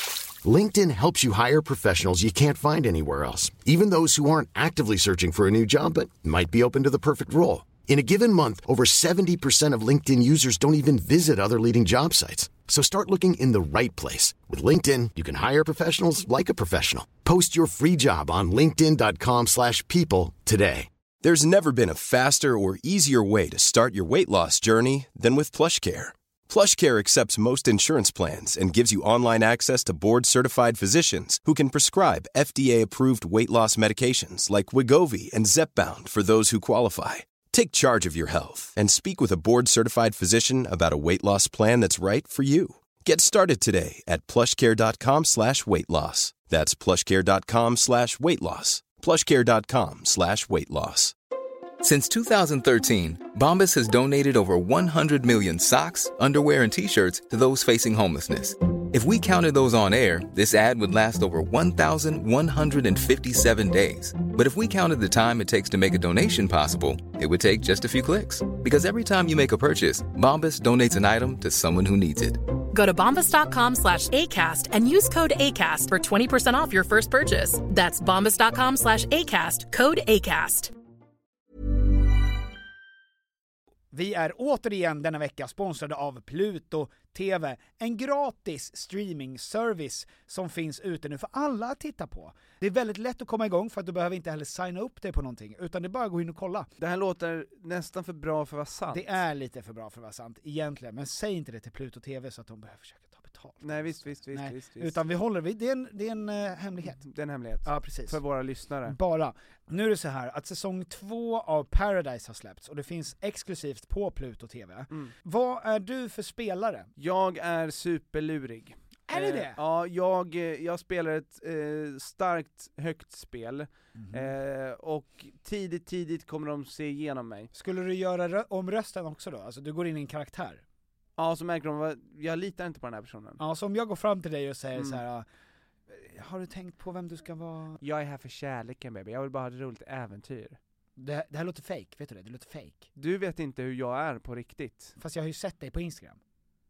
LinkedIn helps you hire professionals you can't find anywhere else, even those who aren't actively searching for a new job but might be open to the perfect role. In a given month, over 70% of LinkedIn users don't even visit other leading job sites. So start looking in the right place. With LinkedIn, you can hire professionals like a professional. Post your free job on linkedin.com/people slash people today. There's never been a faster or easier way to start your weight loss journey than with PlushCare. PlushCare accepts most insurance plans and gives you online access to board-certified physicians who can prescribe FDA-approved weight loss medications like Wigovi and Zepbound for those who qualify. Take charge of your health and speak with a board-certified physician about a weight loss plan that's right for you. Get started today at plushcare.com slash weight loss. That's plushcare.com slash weight loss. plushcare.com slash weight loss. Since 2013, Bombas has donated over 100 million socks, underwear, and t shirts to those facing homelessness. If we counted those on air, this ad would last over 1,157 days. But if we counted the time it takes to make a donation possible, it would take just a few clicks. Because every time you make a purchase, Bombas donates an item to someone who needs it. Go to bombas.com slash ACAST and use code ACAST for 20% off your first purchase. That's bombas.com slash ACAST, code ACAST. Vi är återigen denna vecka sponsrade av Pluto TV, en gratis streamingservice som finns ute nu för alla att titta på. Det är väldigt lätt att komma igång för att du behöver inte heller signa upp dig på någonting, utan det är bara att gå in och kolla. Det här låter nästan för bra för att vara sant. Det är lite för bra för att vara sant egentligen, men säg inte det till Pluto TV så att de behöver försöka ta betalt. Nej visst, visst, visst, Nej, visst, visst. utan vi håller, vi, det är en, det är en eh, hemlighet. Det är en hemlighet. Ja, precis. För våra lyssnare. Bara. Nu är det så här att säsong två av Paradise har släppts och det finns exklusivt på Pluto TV. Mm. Vad är du för spelare? Jag är superlurig. Är det Eh, det? Ja, jag, eh, jag spelar ett eh, starkt, högt spel, Mhm. eh, och tidigt, tidigt kommer de se igenom mig. Skulle du göra rö- om rösten också då? Alltså du går in i en karaktär? Mm. Ja, så märker de, vad- jag litar inte på den här personen. Ja, så Alltså, om jag går fram till dig och säger Mm. så här. "Ah, har du tänkt på vem du ska vara? Jag är här för kärleken baby, jag vill bara ha ett roligt äventyr. Det, det här låter fake, vet du det? Det låter fake. Du vet inte hur jag är på riktigt. Fast jag har ju sett dig på Instagram.